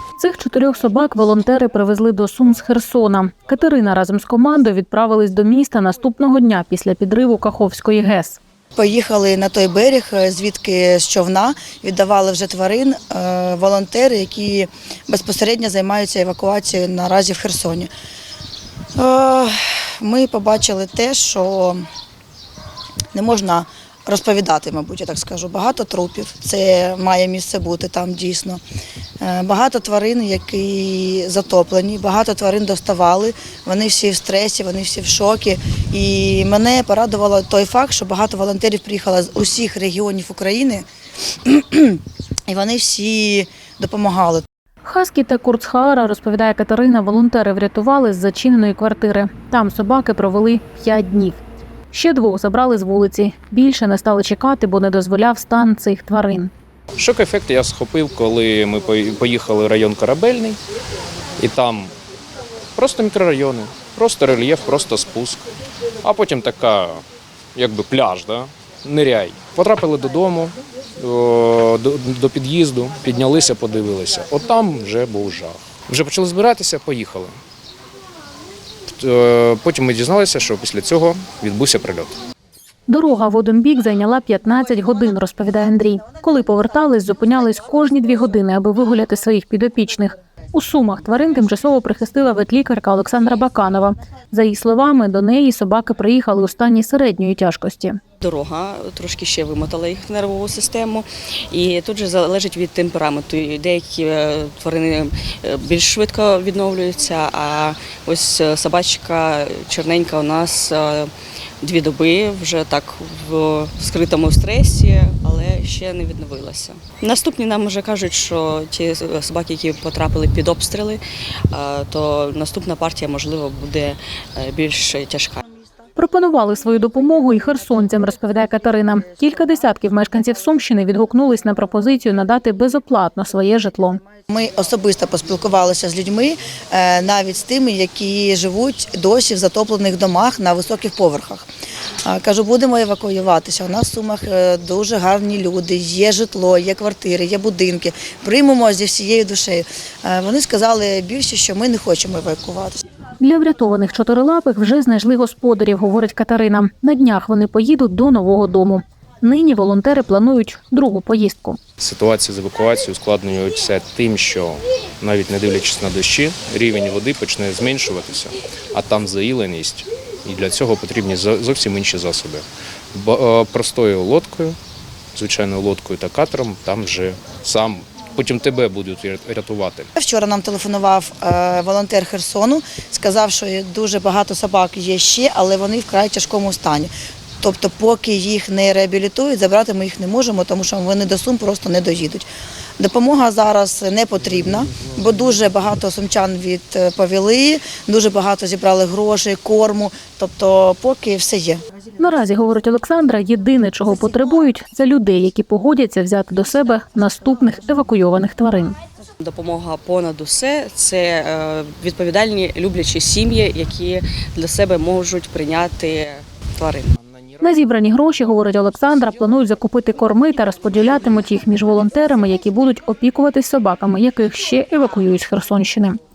Цих чотирьох собак волонтери привезли до Сум з Херсона. Катерина разом з командою відправились до міста наступного дня після підриву Каховської ГЕС. Поїхали на той берег, е, звідки з човна віддавали вже тварин е, волонтери, які безпосередньо займаються евакуацією наразі в Херсоні. Е, Ми побачили те, що не можна розповідати, мабуть, я так скажу. Багато трупів, це має місце бути там дійсно. Е, Багато тварин, які затоплені, багато тварин доставали. Вони всі в стресі, вони всі в шокі. І мене порадувало той факт, що багато волонтерів приїхало з усіх регіонів України, і вони всі допомагали. Хаскі та Курцхаара, розповідає Катерина, волонтери врятували з зачиненої квартири. Там собаки провели п'ять днів. Ще двох забрали з вулиці. Більше не стали чекати, бо не дозволяв стан цих тварин. Шок-ефект я схопив, коли ми поїхали в район Корабельний, і там просто мікрорайони, просто рельєф, просто спуск. А потім така, якби пляж, да? ниряй. Потрапили додому, до, до під'їзду, піднялися, подивилися. От там вже був жах. Вже почали збиратися, поїхали. Е, Потім ми дізналися, що після цього відбувся прильот. Дорога в один бік зайняла 15 годин, розповідає Андрій. Коли повертались, зупинялись кожні дві години, аби вигуляти своїх підопічних. У сумах тварин тимчасово прихистила ветлікарка Олександра Баканова. За її словами, до неї собаки приїхали у стані середньої тяжкості. Дорога трошки ще вимотала їх нервову систему, і тут же залежить від темпераменту. Деякі е, тварини е, більш швидко відновлюються, а ось е, собачка чорненька у нас дві доби вже так в скритому стресі, але ще не відновилася. Наступні нам вже кажуть, що ті собаки, які потрапили під обстріли, то наступна партія можливо буде більш тяжка. Пропонували свою допомогу і херсонцям, розповідає Катерина. Кілька десятків мешканців Сумщини відгукнулись на пропозицію надати безоплатно своє житло. Ми особисто поспілкувалися з людьми, е, навіть з тими, які живуть досі в затоплених домах на високих поверхах. Кажу, будемо евакуюватися. У нас в Сумах е, дуже гарні люди, є житло, є квартири, є будинки. Приймемо зі всією душею. Е, Вони сказали більше, що ми не хочемо евакуватися. Для врятованих чотирилапих вже знайшли господарів, говорить Катерина. На днях вони поїдуть до нового дому. Нині волонтери планують другу поїздку. Ситуація з евакуацією ускладнюється тим, що навіть не дивлячись на дощі, рівень води почне зменшуватися, а там заїленість, і для цього потрібні зовсім інші засоби. Е, простою лодкою, звичайною лодкою та катером, там вже сам потім тебе будуть рятувати. Вчора нам телефонував е, волонтер Херсону, сказав, що дуже багато собак є ще, але вони вкрай тяжкому стані. Тобто, поки їх не реабілітують, забрати ми їх не можемо, тому що вони до Сум просто не доїдуть. Допомога зараз не потрібна, бо дуже багато сумчан відповіли, дуже багато зібрали грошей, корму. Тобто, поки все є. Наразі, говорить Олександра, єдине, чого потребують, це людей, які погодяться взяти до себе наступних евакуйованих тварин. Допомога понад усе це е, відповідальні люблячі сім'ї, які для себе можуть прийняти тварин. На зібрані гроші, говорить Олександра, планують закупити корми та розподілятимуть їх між волонтерами, які будуть опікуватись собаками, яких ще евакуюють з Херсонщини.